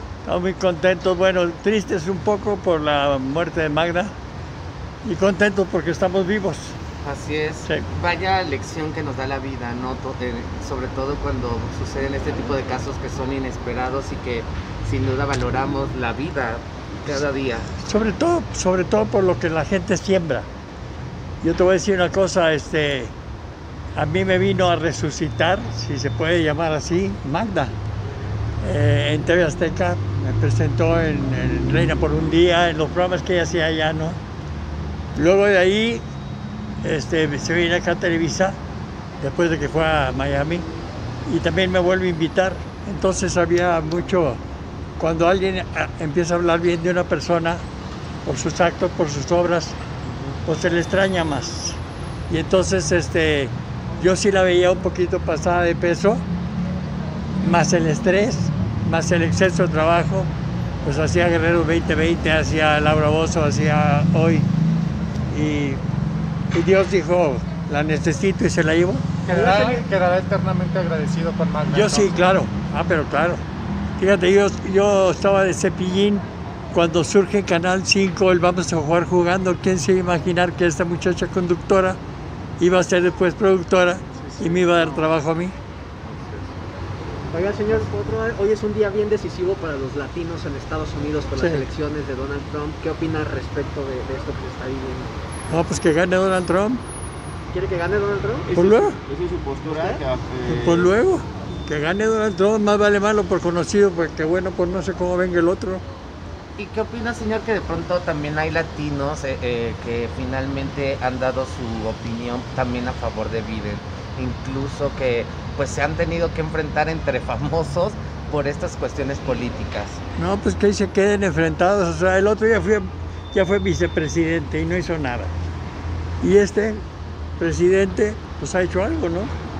Estamos muy contentos, bueno, tristes un poco por la muerte de Magda y contentos porque estamos vivos. Así es. Sí. Vaya lección que nos da la vida, eh, sobre todo cuando suceden este tipo de casos que son inesperados y que sin duda valoramos la vida cada día. Sobre todo, sobre todo por lo que la gente siembra. Yo te voy a decir una cosa, este, a mí me vino a resucitar, si se puede llamar así, Magda. Eh, en TV Azteca me presentó en, Reina por un día, en los programas que ella hacía allá, ¿no? Luego de ahí este, se vino acá a Televisa, después de que fue a Miami, y también me vuelve a invitar. Entonces había mucho, cuando alguien ah, empieza a hablar bien de una persona, por sus actos, por sus obras, pues se le extraña más. Y entonces este, yo sí la veía un poquito pasada de peso, más el estrés, más el exceso de trabajo, pues hacía Guerrero 2020, hacía Laura Bozo, hacía hoy. Y, y Dios dijo, la necesito y se la llevo. quedará, quedará eternamente agradecido con Magda. Yo sí, claro. Ah, pero claro. Fíjate, yo, yo estaba de cepillín cuando surge Canal 5 el Vamos a jugar jugando. ¿Quién se iba a imaginar que esta muchacha conductora iba a ser después productora y me iba a dar trabajo a mí? Oiga, señor, otro- hoy es un día bien decisivo para los latinos en Estados Unidos por las Sí. elecciones de Donald Trump. ¿Qué opina respecto de, de esto que se está viviendo? No, pues que gane Donald Trump. ¿Quiere que gane Donald Trump? Pues luego, Esa es su postura. pues luego. Que gane Donald Trump, más vale malo por conocido, porque bueno, pues no sé cómo venga el otro. ¿Y qué opina, señor, que de pronto también hay latinos eh, eh, que finalmente han dado su opinión también a favor de Biden? Incluso que pues se han tenido que enfrentar entre famosos por estas cuestiones políticas. No, pues que ahí se queden enfrentados. O sea, el otro ya fue, ya fue vicepresidente y no hizo nada. Y este presidente, pues ha hecho algo, ¿no?